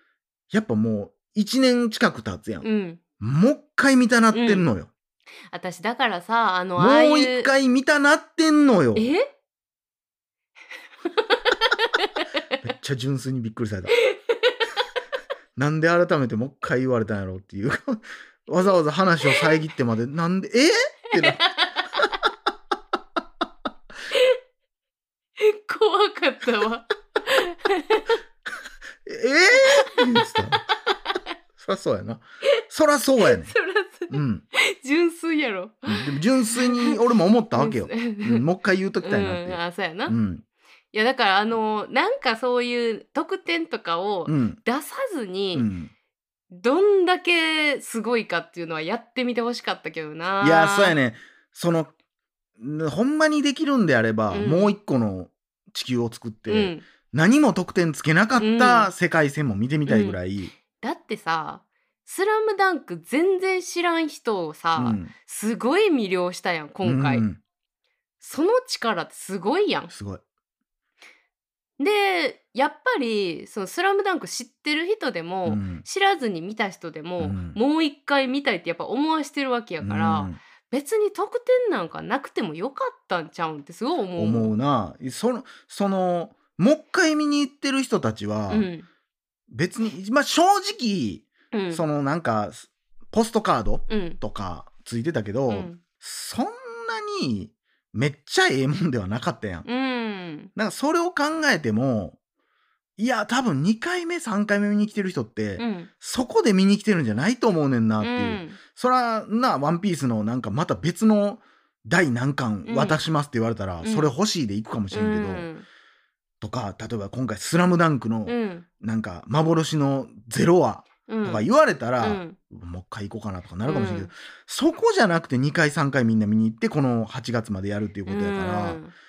やっぱもう1年近く経つやん、うんもう一回見たなってんのよ、私だからさあのああいもうう一回見たなってんのよめっえちゃ純粋にびっくりされた なんで改めてもう一回言われたんやろうっていう わざわざ話を遮ってまでなんでえってな怖かった わえって言ってたそらそうやなそらそうやねんそらそうん、純粋やろうんでも純粋に俺も思ったわけよ、う うん、んもう一回言うときたいなって、うんあそうやな、ういん。やだからあのなんかそういう特典とかをうん。出さずに、うん。どんだけすごいかっていうのはやってみてほしかったけどないいや、そうやねね。その、んほんまにできるんであれば、うんもう一個の地球を作って、うん、何も得点つけなかっうたん世界線も見てみたいぐらい、だってさ「スラムダンク全然知らん人をうさ、んすごい魅了したやん今回、うんその力ってすごいやんすごい。でやっぱり「そのスラムダンク知ってる人でも、うん知らずに見た人でも、うんもう一回見たいってやっぱ思わしてるわけやから、うん別に得点なんかなくてもよかったんちゃうんってすごい思う。思うな。その、その、もう一回見に行ってる人たちは、うん別に、まあ正直、うん、そのなんか、ポストカードうんとかついてたけど、うんそんなにめっちゃええもんではなかったやん。うんなんかそれを考えても、いや、多分2回目、3回目見に来てる人って、うんそこで見に来てるんじゃないと思うねんなうっていう。んそら、な、ワンピースのなんかまた別の第何巻うん渡しますって言われたら、うんそれ欲しいで行くかもしれんけど、とか、例えば今回スラムダンクのうんなんか幻のゼロ話うんとか言われたら、うんもう一回行こうかなとかなるかもしれんけど、うんそこじゃなくて2回3回みんな見に行ってこの8月までやるっていうことやから、うん